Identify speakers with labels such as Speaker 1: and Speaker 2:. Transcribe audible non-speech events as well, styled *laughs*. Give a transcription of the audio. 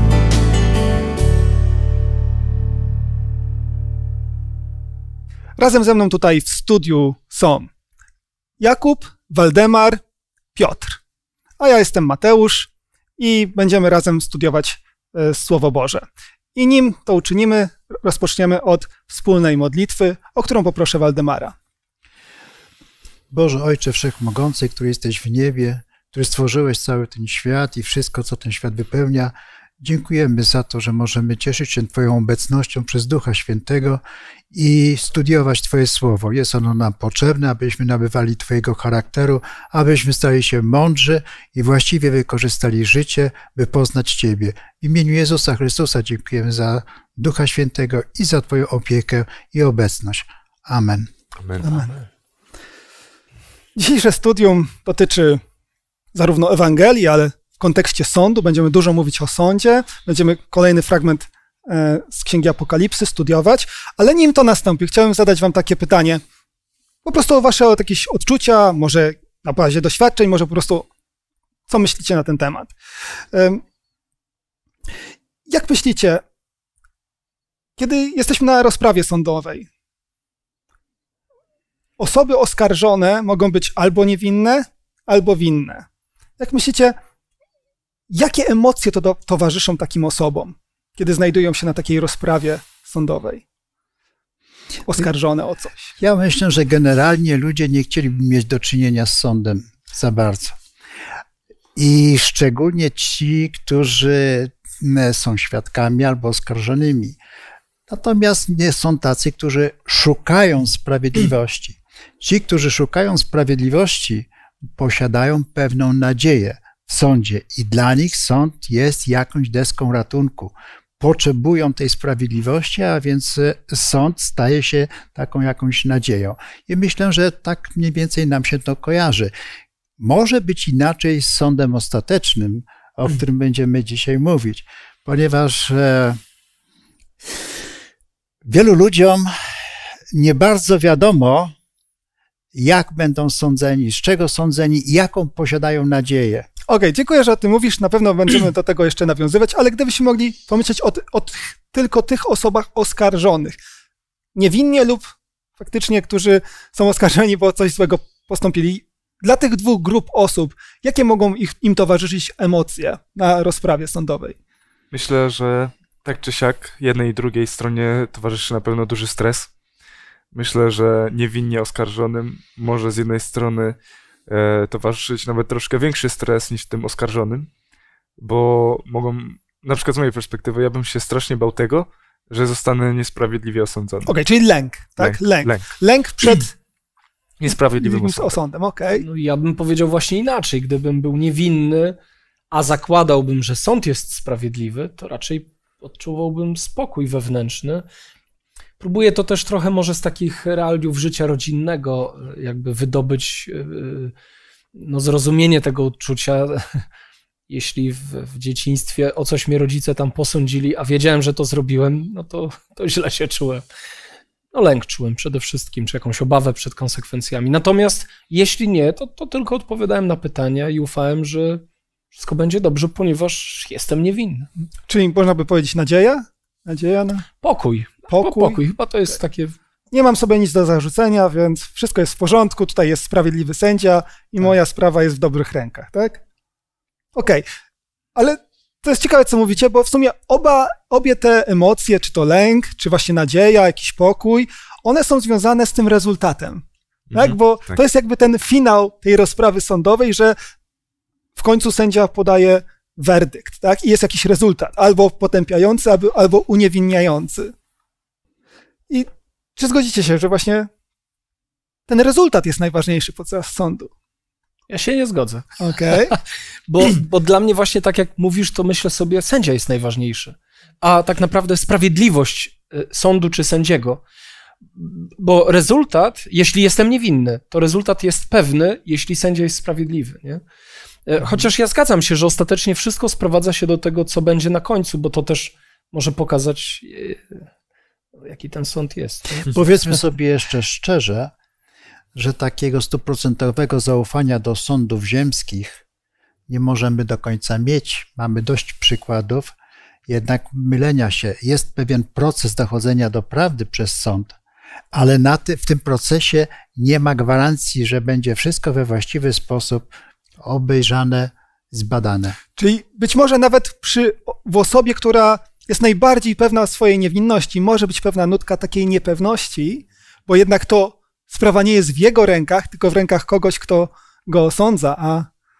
Speaker 1: Razem ze mną tutaj w studiu są Jakub, Waldemar, Piotr. A ja jestem Mateusz i będziemy razem studiować e, Słowo Boże. I nim to uczynimy, rozpoczniemy od wspólnej modlitwy, o którą poproszę Waldemara.
Speaker 2: Boże Ojcze Wszechmogący, który jesteś w niebie, który stworzyłeś cały ten świat i wszystko, co ten świat wypełnia, Dziękujemy za to, że możemy cieszyć się Twoją obecnością przez Ducha Świętego i studiować Twoje słowo. Jest ono nam potrzebne, abyśmy nabywali Twojego charakteru, abyśmy stali się mądrzy i właściwie wykorzystali życie, by poznać Ciebie. W imieniu Jezusa Chrystusa dziękujemy za Ducha Świętego i za Twoją opiekę i obecność. Amen.
Speaker 1: Amen. Amen. Dzisiejsze studium dotyczy zarówno Ewangelii, ale kontekście sądu, będziemy dużo mówić o sądzie, będziemy kolejny fragment e, z Księgi Apokalipsy studiować, ale nim to nastąpi, chciałem zadać wam takie pytanie, po prostu o wasze jakieś odczucia, może na bazie doświadczeń, może po prostu co myślicie na ten temat. Jak myślicie, kiedy jesteśmy na rozprawie sądowej, osoby oskarżone mogą być albo niewinne, albo winne. Jak myślicie, Jakie emocje to do, towarzyszą takim osobom, kiedy znajdują się na takiej rozprawie sądowej? Oskarżone o coś.
Speaker 2: Ja myślę, że generalnie ludzie nie chcieliby mieć do czynienia z sądem za bardzo. I szczególnie ci, którzy są świadkami albo oskarżonymi. Natomiast nie są tacy, którzy szukają sprawiedliwości. Ci, którzy szukają sprawiedliwości, posiadają pewną nadzieję w sądzie i dla nich sąd jest jakąś deską ratunku. Potrzebują tej sprawiedliwości, a więc e, sąd staje się taką jakąś nadzieją. I myślę, że tak mniej więcej nam się to kojarzy. Może być inaczej z sądem ostatecznym, o hmm. którym będziemy dzisiaj mówić, ponieważ e, wielu ludziom nie bardzo wiadomo, jak będą sądzeni, z czego sądzeni i jaką posiadają nadzieję.
Speaker 1: Okay, dziękuję, że o tym mówisz. Na pewno będziemy do tego jeszcze nawiązywać, ale gdybyśmy mogli pomyśleć o, o tylko tych osobach oskarżonych, niewinnie lub faktycznie, którzy są oskarżeni, bo coś złego postąpili. Dla tych dwóch grup osób, jakie mogą ich, im towarzyszyć emocje na rozprawie sądowej?
Speaker 3: Myślę, że tak czy siak jednej i drugiej stronie towarzyszy na pewno duży stres. Myślę, że niewinnie oskarżonym może z jednej strony towarzyszyć nawet troszkę większy stres niż tym oskarżonym, bo mogą, na przykład z mojej perspektywy, ja bym się strasznie bał tego, że zostanę niesprawiedliwie osądzony.
Speaker 1: Okej, okay, czyli lęk, tak? Lęk. Lęk, lęk przed *clears throat*
Speaker 3: niesprawiedliwym osądem.
Speaker 1: osądem. Okay.
Speaker 4: No, ja bym powiedział właśnie inaczej. Gdybym był niewinny, a zakładałbym, że sąd jest sprawiedliwy, to raczej odczuwałbym spokój wewnętrzny Próbuję to też trochę może z takich realiów życia rodzinnego, jakby wydobyć e, no, zrozumienie tego odczucia. *laughs* Jeśli w, w, dzieciństwie o coś mnie rodzice tam posądzili, a wiedziałem, że to zrobiłem, no to, to źle się czułem. No lęk czułem przede wszystkim, czy jakąś obawę przed konsekwencjami. Natomiast jeśli nie, to, to tylko odpowiadałem na pytania i ufałem, że wszystko będzie dobrze, ponieważ jestem niewinny.
Speaker 1: Czyli można by powiedzieć nadzieja? Nadzieja na...
Speaker 4: Pokój. Pokój. Pokój. Chyba to jest takie.
Speaker 1: Nie mam sobie nic do zarzucenia, więc wszystko jest w porządku. Tutaj jest sprawiedliwy sędzia i tak. moja sprawa jest w dobrych rękach, tak? Okej, okay. ale to jest ciekawe, co mówicie, bo w sumie oba, obie te emocje, czy to lęk, czy właśnie nadzieja, jakiś pokój, one są związane z tym rezultatem. Tak? Mhm, bo tak. to jest jakby ten finał tej rozprawy sądowej, że w końcu sędzia podaje werdykt, tak? I jest jakiś rezultat, albo potępiający, albo uniewinniający. I czy zgodzicie się, że właśnie ten rezultat jest najważniejszy podczas sądu?
Speaker 4: Ja się nie zgodzę.
Speaker 1: Okej. Okay. *laughs*
Speaker 4: bo, bo dla mnie właśnie tak jak mówisz, to myślę sobie, sędzia jest najważniejszy. A tak naprawdę sprawiedliwość y, sądu czy sędziego bo rezultat, jeśli jestem niewinny, to rezultat jest pewny, jeśli sędzia jest sprawiedliwy. Nie? E, chociaż ja zgadzam się, że ostatecznie wszystko sprowadza się do tego, co będzie na końcu, bo to też może pokazać, e, jaki ten sąd jest. *laughs*
Speaker 2: Powiedzmy sobie jeszcze szczerze, że takiego stuprocentowego zaufania do sądów ziemskich nie możemy do końca mieć. Mamy dość przykładów, jednak mylenia się. Jest pewien proces dochodzenia do prawdy przez sąd, ale na ty, w tym procesie nie ma gwarancji, że będzie wszystko we właściwy sposób obejrzane, zbadane.
Speaker 1: Czyli być może nawet przy, w osobie, która jest najbardziej pewna swojej niewinności, może być pewna nutka takiej niepewności, bo jednak to sprawa nie jest w jego rękach, tylko w rękach kogoś, kto go osądza, a,